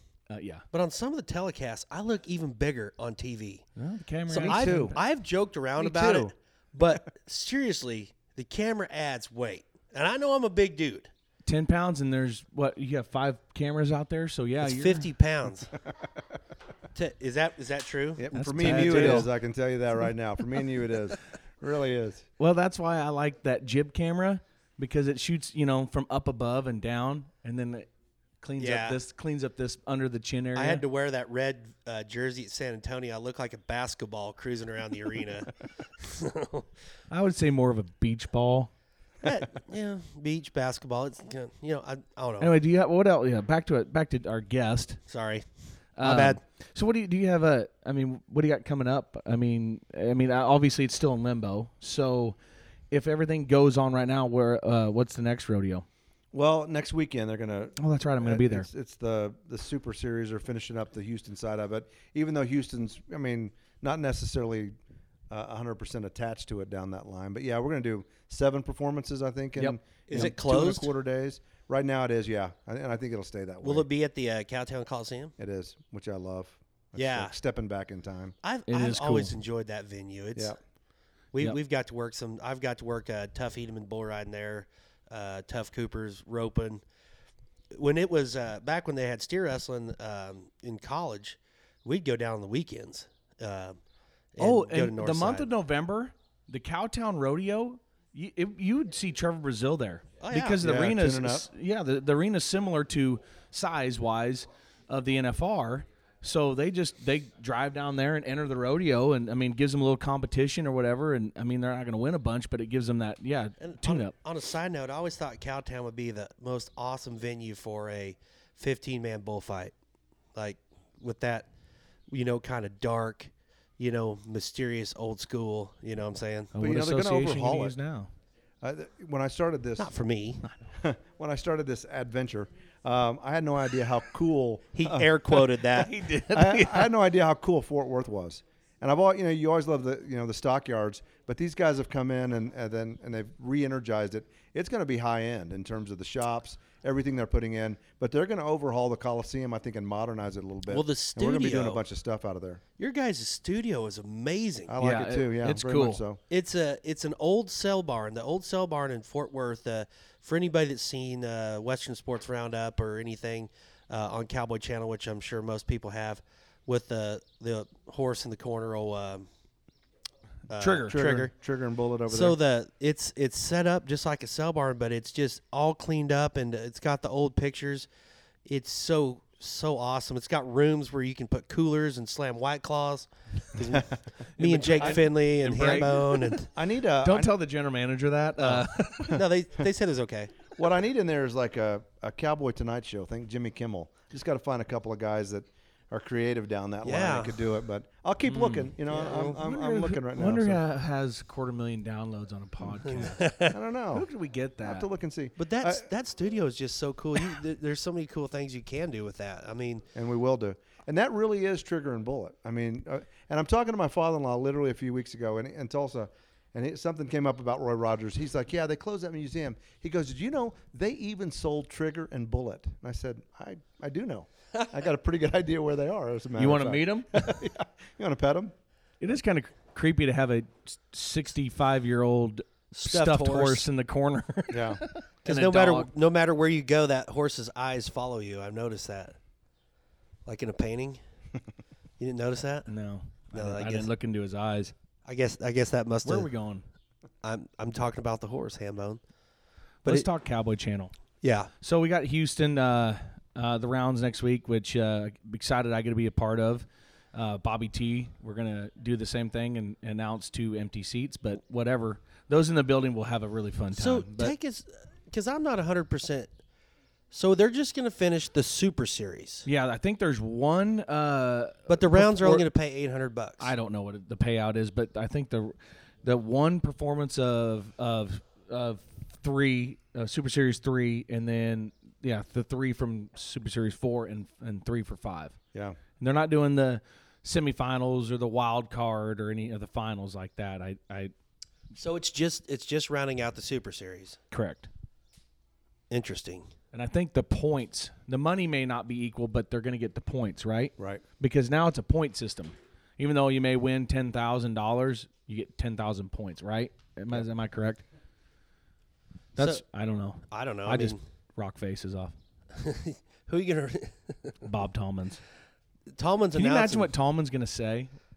Uh, yeah. But on some of the telecasts, I look even bigger on TV. the camera. So I've, I've joked around Me about too. it, but seriously, the camera adds weight, and I know I'm a big dude. ten pounds, and there's what you have five cameras out there. So yeah, It's you're- 50 pounds. Te- is that is that true? Yep, That's for me and you, bad it deal. is. I can tell you that right now. For me and you, it is. really is. Well, that's why I like that jib camera because it shoots, you know, from up above and down, and then it cleans Yeah. up this cleans up this under the chin area. I had to wear that red uh, jersey at San Antonio. I look like a basketball cruising around the arena. I would say more of a beach ball. But, yeah, beach basketball. It's you know, you know, I, I don't know. Anyway, do you have what else? Yeah, back to it. Back to our guest. Sorry, Um, bad. So what do you do? You have a? I mean, what do you got coming up? I mean, I mean, I- obviously it's still in limbo. So if everything goes on right now, where uh, what's the next rodeo? Well, next weekend they're gonna. Oh, that's right. I'm gonna uh, be there. It's, it's the the Super Series. They're finishing up the Houston side of it. Even though Houston's, I mean, not necessarily uh, 100% attached to it down that line. But yeah, we're gonna do seven performances. I think. In, Yep. you Is know, it Two and a closed? quarter days. Right now it is. Yeah, and and I think it'll stay that way. will it be at the uh, Cowtown Coliseum? It is, which I love. It's Yeah. like stepping back in time. I've It I've is cool. always enjoyed that venue. It's Yeah. we Yep. we've got to work some. I've got to work uh, tough Edeman bull riding there, uh, tough Coopers roping. When it was uh, back when they had steer wrestling um, in college, we'd go down on the weekends. Uh, and Oh, go to and the month Northside. of November, the Cowtown Rodeo, you, it, you would see Trevor Brazil there Oh, yeah. because the Yeah, arena's tuning up. s- yeah the, the arena's similar to size wise of the NFR. So they just they drive down there and enter the rodeo, and I mean gives them a little competition or whatever, and I mean they're not going to win a bunch, but it gives them that yeah uh, tune up. On a side note, I always thought Cowtown would be the most awesome venue for a 15 man bullfight. Like with that, you know, kind of dark, you know, mysterious old school, you know what I'm saying? what you know, they're gonna association you overhaul gonna it. use now? I, th- when I started this, Not for me. when I started this adventure, um, I had no idea how cool. He air quoted that. I, I had no idea how cool Fort Worth was. And I've all you know, you always love the you know the stockyards, but these guys have come in and, and then and they've re-energized it. It's going to be high end in terms of the shops, everything they're putting in, but they're going to overhaul the Coliseum, I think, and modernize it a little bit. Well, the And we're going to be doing a studio- bunch of stuff out of there. Your guys' studio is amazing. I like Yeah, it too. it- Yeah, it's very cool. Much so It's a it's an old cell barn. The old cell barn in Fort Worth. Uh, for anybody that's seen uh, Western Sports Roundup or anything uh, on Cowboy Channel, which I'm sure most people have, with the the horse in the corner, old um, Trigger, Uh, trigger, trigger and bullet over So there. the it's it's set up just like a cell barn, but it's just all cleaned up and it's got the old pictures. It's so so awesome. It's got rooms where you can put coolers and slam white claws. 'Cause we- me and Jake Finley and, Brady. Hambone and I need a Don't tell the general manager that. Uh, no, they they said it was okay. What I need in there is like a, a Cowboy Tonight show. Think Jimmy Kimmel. Just got to find a couple of guys that are creative down that line Yeah. that could do it. But I'll keep looking. You know, I'm, I'm, I'm looking right now. Wonder so how has quarter million downloads on a podcast. I don't know. How did we get that? I have to look and see. But I- that's that studio is just so cool. You, th- there's so many cool things you can do with that. I mean, and we will do. And that really is trigger and bullet. I mean, uh, and I'm talking to my father-in-law literally a few weeks ago in, in Tulsa, And it, something came up about Roy Rogers. He's like, "Yeah, they closed that museum." He goes, "Did you know they even sold Trigger and Bullet?" And I said, "I, I do know. I got a pretty good idea where they are." As a matter You want to meet him? You want to pet them? it is kind of creepy to have a 65 year old Stuffed stuffed, horse. horse. in the corner. Yeah. And Because a no matter dog. no matter where you go, that horse's eyes follow you. I've noticed that, like in a painting. you didn't notice that? no, No, I, don't- I I guess- didn't look into his eyes. I guess I guess that must. Where have are we going? I'm I'm talking about the horse, Hambone. But Let's it- talk Cowboy Channel. Yeah, So we got Houston uh, uh, the rounds next week, which uh, excited I get to be a part of. Uh, Bobby T, we're gonna do the same thing and announce two empty seats, but whatever. Those in the building will have a really fun time. So but take us, because I'm not 100. percent So they're just going to finish the Super Series, yeah, I think there's one. Uh, but the rounds are only Before- going to pay 800 bucks. I don't know what the payout is, but I think the the one performance of of of three uh, Super Series three, and then yeah, the three from Super Series four and and three for five. Yeah. And they're not doing the semifinals or the wild card or any of the finals like that. I, I So it's just it's just rounding out the Super Series. correct. Interesting. And I think the points, the money may not be equal, but they're going to get the points, right? Right. Because now it's a point system. Even though you may win ten thousand dollars, you get ten thousand points, right? Am I, am I correct? That's So- I don't know. I don't know. I, I, just mean, rock faces off. who are you going to? Bob Tallman's. Tallman's Can you announcing. imagine what Tallman's going to say